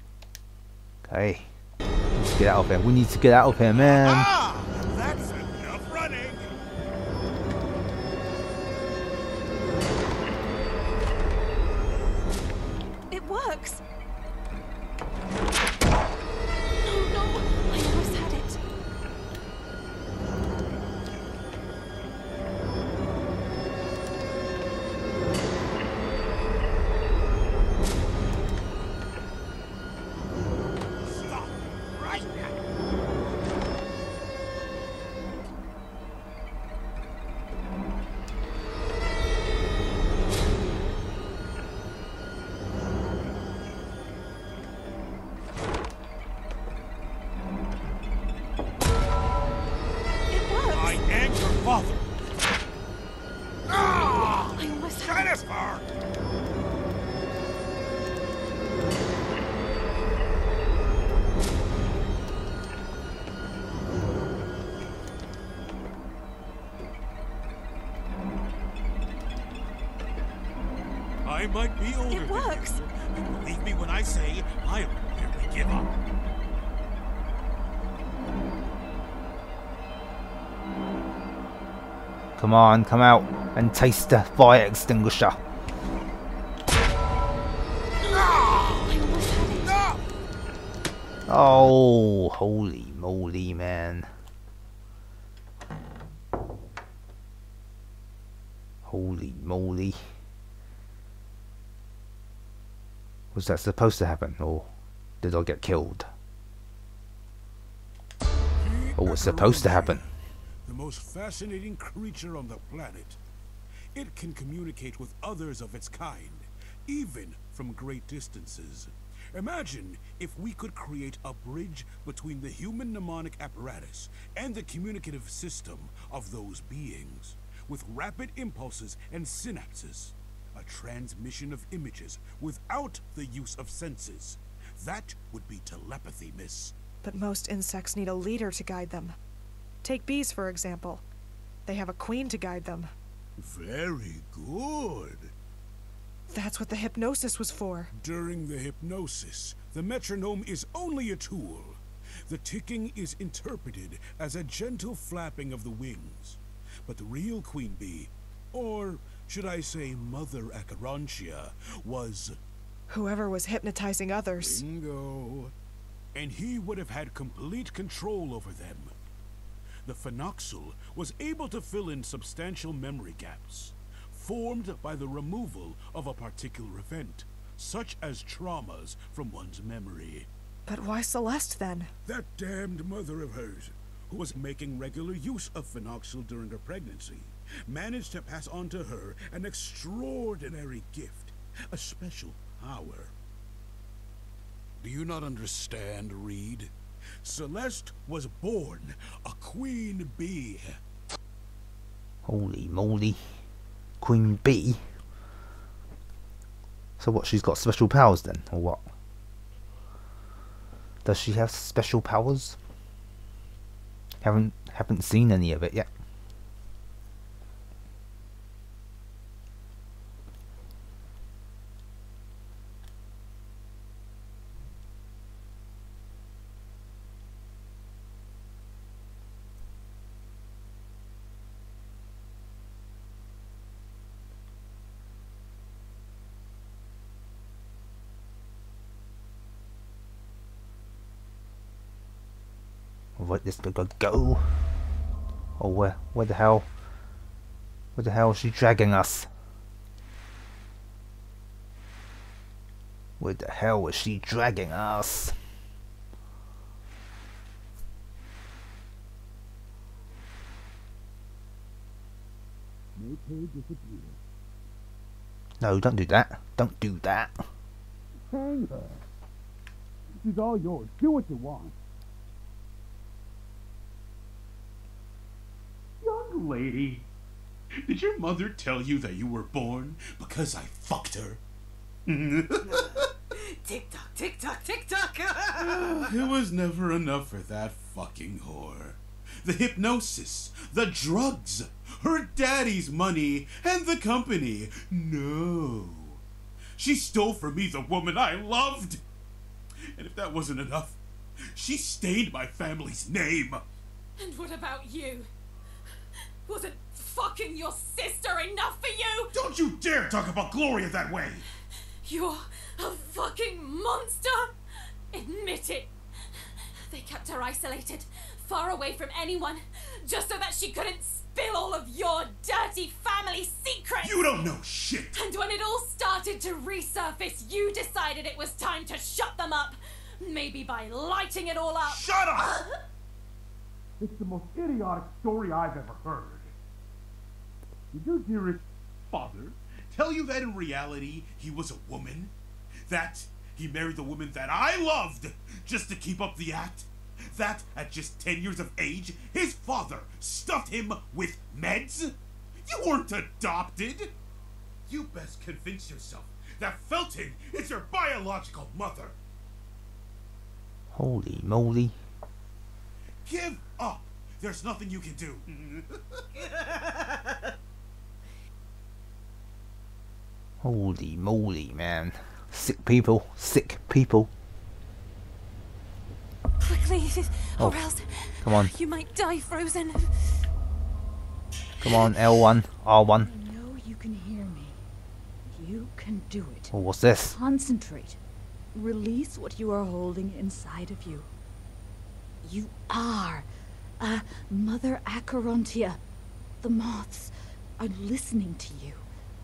Okay. Let's get out of here. We need to get out of here, man. You, believe me when I say never give up. Come on, come out and taste the fire extinguisher. I! Oh, holy moly, man. Holy moly. Was that supposed to happen, or did I get killed? Or was supposed to happen? The most fascinating creature on the planet. It can communicate with others of its kind, even from great distances. Imagine if we could create a bridge between the human mnemonic apparatus and the communicative system of those beings, with rapid impulses and synapses. Transmission of images without the use of senses. That would be telepathy, miss. But most insects need a leader to guide them. Take bees, for example. They have a queen to guide them. Very good. That's what the hypnosis was for. During the hypnosis, the metronome is only a tool. The ticking is interpreted as a gentle flapping of the wings. But the real queen bee, or should I say Mother Acherontia, was Whoever was hypnotizing others. bingo. And he would have had complete control over them. The phenoxyl was able to fill in substantial memory gaps, formed by the removal of a particular event, such as traumas from one's memory. But why Celeste then? That damned mother of hers, who was making regular use of phenoxyl during her pregnancy, managed to pass on to her an extraordinary gift, a special power. Do you not understand, Reed? Celeste was born a queen bee. Holy moly. Queen Bee? So what, she's got special powers then, or what? Does she have special powers? Haven't haven't seen any of it yet. Where this gonna go? Oh, where, where the hell? Where the hell is she dragging us? Where the hell is she dragging us? No, don't do that. Don't do that. Hang. This is all yours. Do what you want. Young lady, did your mother tell you that you were born because I fucked her? Tick tock, tick tock, tick tock. it was never enough for that fucking whore. the hypnosis, the drugs, her daddy's money, and the company. No. She stole from me the woman I loved. And if that wasn't enough, she stained my family's name. And what about you? Wasn't fucking your sister enough for you? Don't you dare talk about Gloria that way! You're a fucking monster! Admit it! They kept her isolated, far away from anyone, just so that she couldn't spill all of your dirty family secrets! You don't know shit! And when it all started to resurface, you decided it was time to shut them up! Maybe by lighting it all up! Shut up! it's the most idiotic story I've ever heard. Did your dearest father tell you that in reality he was a woman? That he married the woman that I loved just to keep up the act? That at just 10 years of age, his father stuffed him with meds? You weren't adopted! You best convince yourself that Felton is your biological mother. Holy moly. Give up! There's nothing you can do. Holy moly, man. Sick people. Sick people. Quickly, oh, or Oh, else Come on. you might die frozen. Come on, L1, R1. I know you can hear me. You can do it. Oh, what's this? Concentrate. Release what you are holding inside of you. You are a Mother Acherontia. The moths are listening to you.